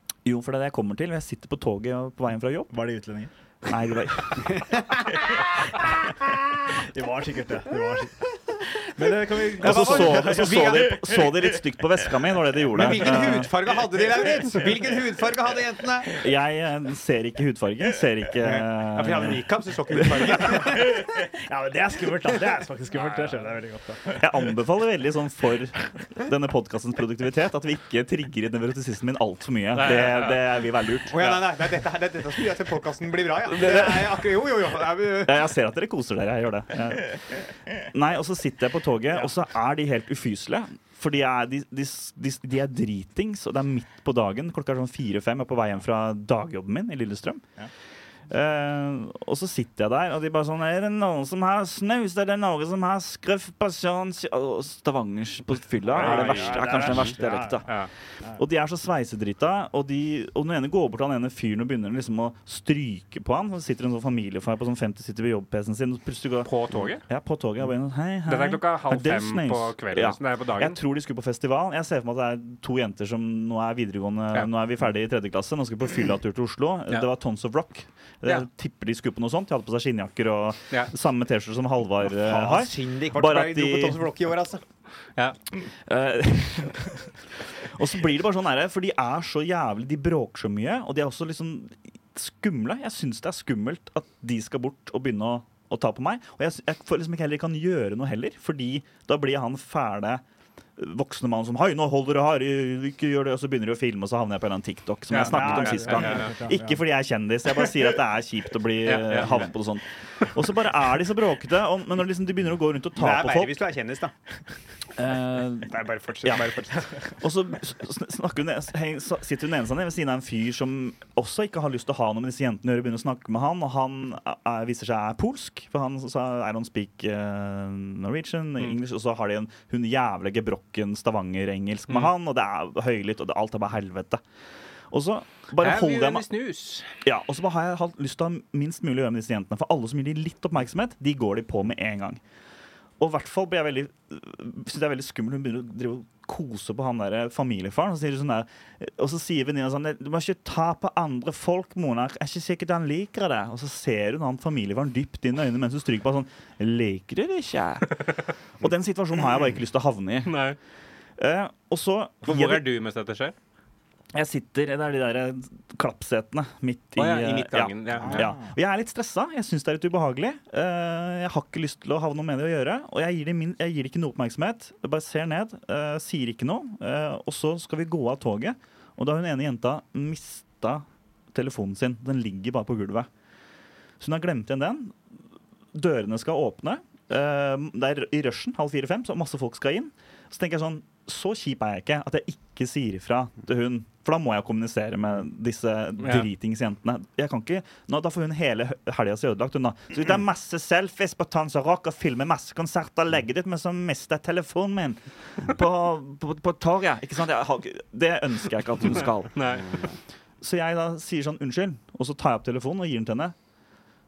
Jo, for det er det jeg kommer til. Jeg sitter på toget og- på veien fra jobb. Var de utlendinger? Nei, det var, De var sikkert det. De var sikkert. Men det kan vi og så så, så, så, de, så de litt stygt på veska mi, når det de gjorde. Men hvilken hudfarge hadde de, Lauritz? Hvilken hudfarge hadde jentene? Eh, Jeg eh, ser ikke hudfarge. Ser ikke Ja, for de hadde eh, nikab, så så ikke hudfarge. Ja, men det er skummelt, da. Det er faktisk skummelt. Det skjønner jeg veldig godt. da. Jeg anbefaler veldig sånn for denne podkastens produktivitet at vi ikke trigger nevrotisismen min altfor mye. Det, det vil være lurt. Å ja, nei, nei, det er dette, her- det er dette som gjør at podkasten blir bra, ja. Det er akkurat, jo, jo, jo. Det er, vi- Ja, jeg ser at dere koser dere. Jeg gjør det. Jeg- Nei, og så sitter jeg på toget, og så er de helt ufyselige. For de er, de, de, de, de er dritings, og det er midt på dagen. Klokka er sånn fire-fem. Jeg er på vei hjem fra dagjobben min i Lillestrøm. Eh, og så sitter jeg der, og de bare sånn Er det noen som har snus? Er det noen som har skruff pasjans? Og Stavangers på fylla er, det verste, er kanskje den verste dialekta. Og de er så sveisedrita, og, de, og den ene går bort til han ene fyren og begynner liksom å stryke på han. Så sitter en sånn familiefar på sånn 50 sitter ved jobb-PC-en sin, og plutselig går På toget? ja, på toget. Jeg bare, hei, hei. Dette er klokka halv det fem snus? på kvelden, så det er på dagen. Jeg tror de skulle på festival. Jeg ser for meg at det er to jenter som nå er videregående Ja. Nå er vi ferdig i tredje klasse, nå skal vi på fyllatur til Oslo. Ja. Det var Tons of Rock. Jeg Ja. tipper de skulle på noe sånt. De hadde på seg skinnjakker og Ja. samme T-skjorte som Halvard eh, har. Synd de ikke Bare var at de... dro de- på Thomas Rock i år, altså. Ja. Eh, og så blir det bare sånn her, for de er så jævlig De bråker så mye, og de er også liksom skumle. Jeg syns det er skummelt at de skal bort og begynne å, å ta på meg. Og jeg, s- jeg føler liksom ikke heller jeg kan gjøre noe heller, fordi da blir han fæle voksne mannen som Hei, nå holder det her, ikke gjør det. Og så begynner de å filme, og så havner jeg på en eller annen TikTok, som jeg snakket om sist gang. Ikke fordi jeg er kjendis, jeg bare sier at det er kjipt å bli ja. havne på noe sånt. Og så bare er de så bråkete, og, men når liksom de begynner å gå rundt og Det ta er på verre folk hvis du er kjendis, da. eh, Nei, bare fortsett. Ja. Bare fortsett. og så sn- snakker hun, heng- sa- sitter hun ene seg ned ved siden av en fyr som også ikke har lyst til å ha noe med disse jentene å gjøre. Begynner å snakke med han, og han er, viser seg er polsk. For han sa I don't speak eh, Norwegian, English. Og så har de en hun jævla gebrokken stavangerengelsk med han, og det er høylytt, og det, alt er bare helvete. Og så bare Her blir holder det jeg meg med snus. ja, og så bare har jeg hatt lyst til å ha minst mulig å gjøre med disse jentene. For alle som gir de litt oppmerksomhet, de går de på med en gang. Og i hvert fall blir jeg veldig synes jeg er veldig skummel. Hun begynner å drive og kose på han der eh, familiefaren. Og så sier, hun sånn der, og så sier venninna sånn Du må ikke ta på andre folk, Mona. Jeg er ikke sikkert han liker det. Og så ser hun han familiefaren dypt inn i øynene mens hun stryker på han sånn Liker du det ikke? og den situasjonen har jeg bare ikke lyst til å havne i. Nei. Eh, og så For hvor er du mens dette skjer? jeg sitter Det er de der eh, klappsetene midt i, Å ja, i eh, midtgangen, ja. ja. Og jeg er litt stressa. Jeg syns det er litt ubehagelig. Eh, jeg har ikke lyst til å ha noe med det å gjøre. Og jeg gir det, min, jeg gir det ikke noe oppmerksomhet. Jeg bare ser ned, eh, sier ikke noe. eh, og så skal vi gå av toget, og da har hun ene jenta mista telefonen sin. Den ligger bare på gulvet. Så hun har glemt igjen den. Dørene skal åpne. Eh, det er i rushen, halv fire-fem, så masse folk skal inn. Så tenker jeg sånn Så kjip er jeg ikke at jeg ikke sier ifra til hun. For da må jeg kommunisere med disse dritingsjentene. Jeg kan ikke, nå, Da får hun hele helga si ødelagt. Hun da. Så det er masse selfies på Tans og Rock og filmer masse konserter, legger ditt, men så mister jeg telefonen min på, på, på torget. Ikke sant? Jeg har, ikke- det ønsker jeg ikke at hun skal. Nei. Så jeg da sier sånn unnskyld, og så tar jeg opp telefonen og gir den til henne.